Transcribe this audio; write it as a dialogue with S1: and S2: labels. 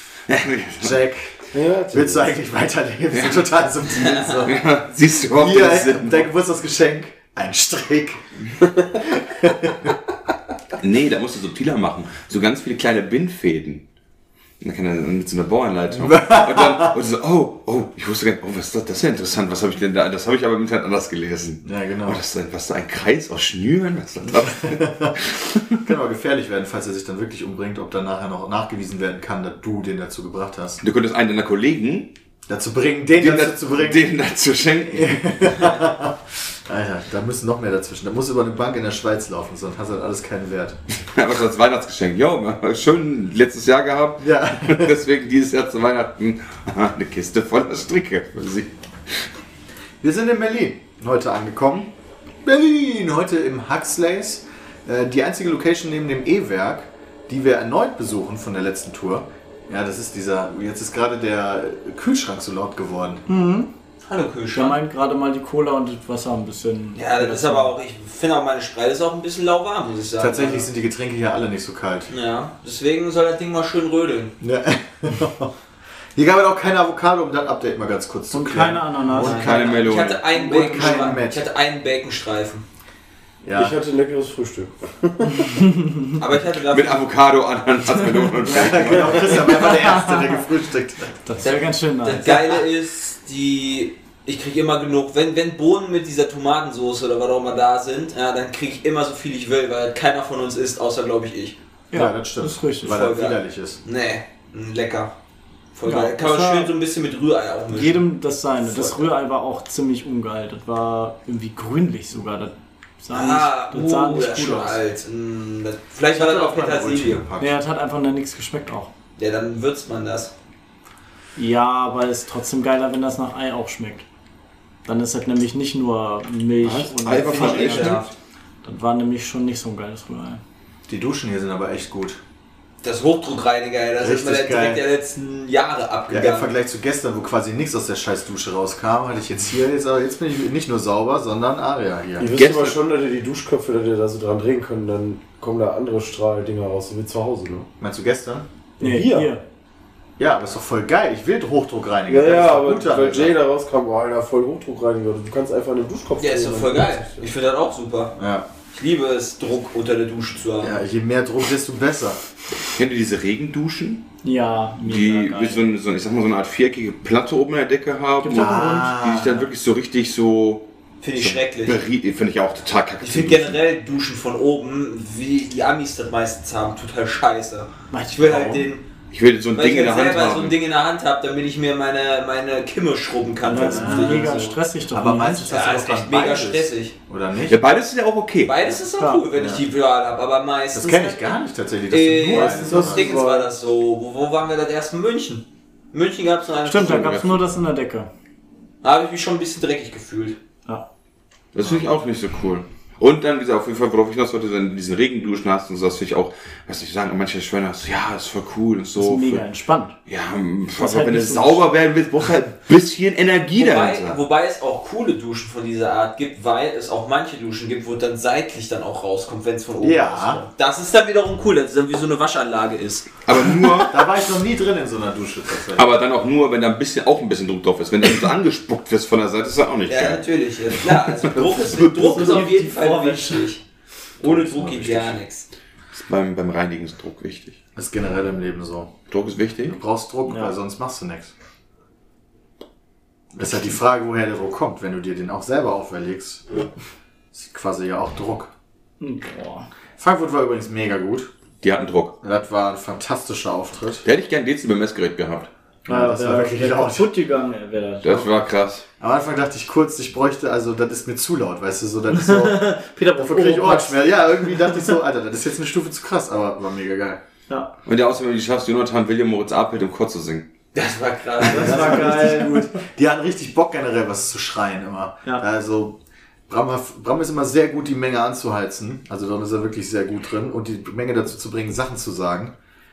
S1: Jack,
S2: ja,
S1: willst du eigentlich weiterleben? Ja. Total zum Ziel. So.
S3: Siehst du überhaupt
S1: Hier,
S3: das Sinn?
S1: dein Geburtstagsgeschenk, ein Strick.
S3: Nee, da musst du subtiler machen. So ganz viele kleine Bindfäden. Und dann kann er mit so einer Bauanleitung. Und dann, und so, oh, oh, ich wusste gar nicht, oh, was ist das, das ist ja interessant, was habe ich denn da, das habe ich aber im Internet anders gelesen.
S1: Ja, genau.
S3: Oh, das ist ein, was ist da, ein Kreis aus Schnüren, was ist das?
S1: Kann aber gefährlich werden, falls er sich dann wirklich umbringt, ob dann nachher noch nachgewiesen werden kann, dass du den dazu gebracht hast.
S3: Du könntest einen deiner Kollegen
S1: Dazu bringen, den
S3: dem,
S1: dazu
S3: da,
S1: zu bringen.
S3: dem dazu schenken.
S1: Alter, da müssen noch mehr dazwischen. Da muss über eine Bank in der Schweiz laufen, sonst hast du halt alles keinen Wert.
S3: Aber schon als Weihnachtsgeschenk. Jo, schön letztes Jahr gehabt.
S1: Ja.
S3: Deswegen dieses Jahr zu Weihnachten eine Kiste voller Stricke für sie.
S1: Wir sind in Berlin heute angekommen. Berlin! Heute im Huxleys. Äh, Die einzige Location neben dem E-Werk, die wir erneut besuchen von der letzten Tour. Ja, das ist dieser. Jetzt ist gerade der Kühlschrank so laut geworden.
S4: Hallo
S5: Da
S4: Kühlschrank.
S5: meint gerade mal die Cola und das Wasser ein bisschen.
S4: Ja, das ist aber auch, ich finde auch meine Sprite ist auch ein bisschen lauwarm, muss ich sagen.
S1: Tatsächlich sind die Getränke hier alle nicht so kalt.
S4: Ja, deswegen soll das Ding mal schön rödeln.
S1: Ja. Hier gab es auch keine Avocado, um das Update mal ganz kurz zu
S5: Und
S1: klären.
S5: keine Ananas.
S1: Und
S3: Keine
S1: keine
S4: Ich
S3: Melone.
S4: hatte einen
S1: Und kein
S4: Baconstreifen.
S1: Match.
S4: Ich hatte einen Baconstreifen.
S1: ja.
S2: Ich hatte ein leckeres Frühstück.
S4: Aber ich hatte dafür
S3: Mit Avocado, Ananas, Melone und Bacon.
S1: Genau, Christian war immer der Erste, der gefrühstückt hat.
S5: Das ist ja ganz schön
S4: Das
S5: nice.
S4: Geile ist, die. Ich kriege immer genug. Wenn, wenn Bohnen mit dieser Tomatensoße oder was auch immer da sind, ja, dann kriege ich immer so viel ich will, weil keiner von uns isst, außer glaube ich ich.
S1: Ja, das stimmt.
S5: ist richtig.
S1: Weil das
S4: Voll geil.
S1: widerlich ist.
S4: Nee, mh, lecker. Voll
S5: Ja,
S4: geil. Kann man
S5: das war-
S4: schön so ein bisschen mit Rührei auch mischen.
S5: Jedem das Seine. Das
S4: Voll.
S5: Rührei war auch ziemlich ungeil. Das war irgendwie grünlich sogar. Das sah nicht,
S4: Ah,
S5: das sah
S4: uh,
S5: nicht
S4: das ist
S5: gut
S4: schon
S5: aus.
S4: alt. Mm, das, vielleicht war das auch
S1: Brötchen
S4: Petersilie.
S1: gepackt.
S5: Ja, das hat einfach nach nichts geschmeckt auch.
S4: Ja, dann würzt man das.
S5: Ja, aber ist trotzdem geiler, wenn das nach Ei auch schmeckt. Dann ist das nämlich nicht nur Milch und
S3: Ei war von
S5: Ei.
S3: echt?
S4: Ja.
S5: Das war nämlich schon nicht so ein geiles Rührei.
S1: Die Duschen hier sind aber echt gut.
S4: Das Hochdruckreiniger, ey, das ist
S1: Richtig
S4: mir direkt
S1: geil.
S4: der letzten Jahre
S1: Ja,
S4: abgegangen.
S1: im Vergleich zu gestern, wo quasi nichts aus der Scheißdusche rauskam, hatte ich jetzt hier, jetzt, aber jetzt bin ich nicht nur sauber, sondern Aria
S2: Ihr
S1: hier.
S2: wisst
S3: Gestern-
S2: aber schon, dass ihr die Duschköpfe, dass ihr da so dran drehen könnt, dann kommen da andere Strahldinger raus, so wie zu Hause, ne?
S1: Meinst du gestern?
S5: Nee,
S2: Hier.
S5: hier.
S1: Ja, aber ist doch voll geil. Ich will Hochdruckreiniger.
S2: Ja, ja, aber
S1: guter
S2: weil Jay da rauskam, oh, Alter, voll Hochdruckreiniger. Du kannst einfach einen Duschkopf
S4: ja, ist doch
S2: drehen ne?
S4: voll
S2: und-
S4: geil. Ich finde das auch super.
S1: ja.
S4: Ich liebe es, Druck unter der Dusche zu haben.
S1: ja, je mehr Druck, desto besser.
S3: Kennt ihr diese Regenduschen?
S5: Ja, mega
S3: Die
S5: geil.
S3: so, eine- so, ich sag mal, so eine Art viereckige Platte oben in der Decke haben.
S5: Gibt's auch
S3: und die sich dann wirklich so richtig so
S4: Finde ich schrecklich.
S3: beriet. Finde ich auch total kacke.
S4: Ich
S3: zu
S4: finde
S3: duschen.
S4: generell Duschen von oben, wie die Amis das meistens haben, total scheiße.
S5: Mach
S4: Ich will
S5: auch.
S4: halt den,
S3: ich will so ein
S4: weil
S3: Ding
S4: ich
S3: in
S4: halt
S3: der Hand
S4: selber so ein
S3: haben.
S4: Ding in der Hand habe, damit ich mir meine, meine Kimme schrubben kann.
S5: Das ist
S4: vernünftig.
S5: mega stressig doch.
S1: Aber
S5: nicht.
S1: meinst du, das
S4: Ja,
S1: ist
S4: ist
S1: doch
S4: echt
S1: dann
S4: mega
S1: beides?
S4: stressig.
S1: Oder nicht?
S3: Ja, beides ist ja auch okay.
S4: Beides ist
S5: Ja.
S4: auch cool, wenn ich die Wahl habe, aber meistens. halt
S1: Das kenne ich gar nicht tatsächlich. dass du
S4: Äh,
S1: nur
S4: das
S1: einen
S4: ist aus
S1: hast.
S4: Dings war das so. Wo, wo waren wir das erst? In München. In München gab es noch eine.
S5: Stimmt, da
S4: da
S5: gab es nur das in der Decke.
S4: habe ich mich schon ein bisschen dreckig gefühlt.
S5: Ja.
S3: Das finde ich auch nicht so cool. Und dann, wie gesagt, auf jeden Fall, worauf ich hinaus wollte, wenn du diesen Regenduschen hast und so, das finde ich auch, was ich sagen, manche schwören, so, ja, das ist voll cool und
S5: Das ist
S3: so.
S5: mega entspannt.
S3: Ja, aber
S5: halt
S3: wenn du
S5: nicht so
S3: sauber werden willst, brauchst du halt ein bisschen Energie
S4: Wobei,
S3: dahinter.
S4: wobei es auch coole Duschen von dieser Art gibt, weil es auch manche Duschen gibt, wo dann seitlich dann auch rauskommt, wenn es von oben
S1: Ja.
S4: rauskommt. Das ist dann wiederum cool, dass es dann wie so eine Waschanlage ist.
S3: aber nur,
S1: Da war ich noch nie drin in so einer Dusche tatsächlich.
S3: aber dann auch nur, wenn da ein bisschen, auch ein bisschen Druck drauf ist. Wenn du so angespuckt wirst von der Seite, ist das auch nicht
S4: Ja,
S3: geil.
S4: natürlich. Ja, klar, also Druck ist, Druck ist auf jeden Fall wichtig. Ohne Druck geht gar nichts.
S3: Das ist beim, beim Reinigen ist Druck wichtig.
S1: Das ist generell im Leben so.
S3: Druck ist wichtig.
S1: Du brauchst Druck,
S5: Ja.
S1: weil sonst machst du nichts. Ist halt die Frage, woher der Druck kommt. Wenn du dir den auch selber auferlegst, ist quasi ja auch Druck.
S5: Hm, Boah.
S1: Frankfurt war übrigens mega gut.
S3: Die hatten Druck.
S1: Das war ein fantastistascher Auftritt.
S3: Da hätte ich gern Dezibel beim Messgerät gehabt.
S1: Ja, das war wirklich laut.
S5: Äh, kaputt gegangen, wäre das.
S3: Das war krass.
S1: Am Anfang dachte ich kurz, ich bräuchte, also das ist mir zu laut, weißt du, so, das ist so, dafür
S5: Peter
S1: kriege ich Ohrenschmerzen. Ja, irgendwie dachte ich so, Alter, das ist jetzt eine Stufe zu krass, aber war mega geil.
S5: Ja,
S3: Und der Außerdem, die schaffst Jonathan William Moritz Apelt im Chor zu singen.
S4: Das war krass.
S1: Das war geil. richtig gut. Die hatten richtig Bock generell, was zu schreien immer.
S5: Ja.
S1: Also Bram, hat- Bram ist immer sehr gut, die Menge anzuheizen. Also darum ist er wirklich sehr gut drin und die Menge dazu zu bringen, Sachen zu sagen.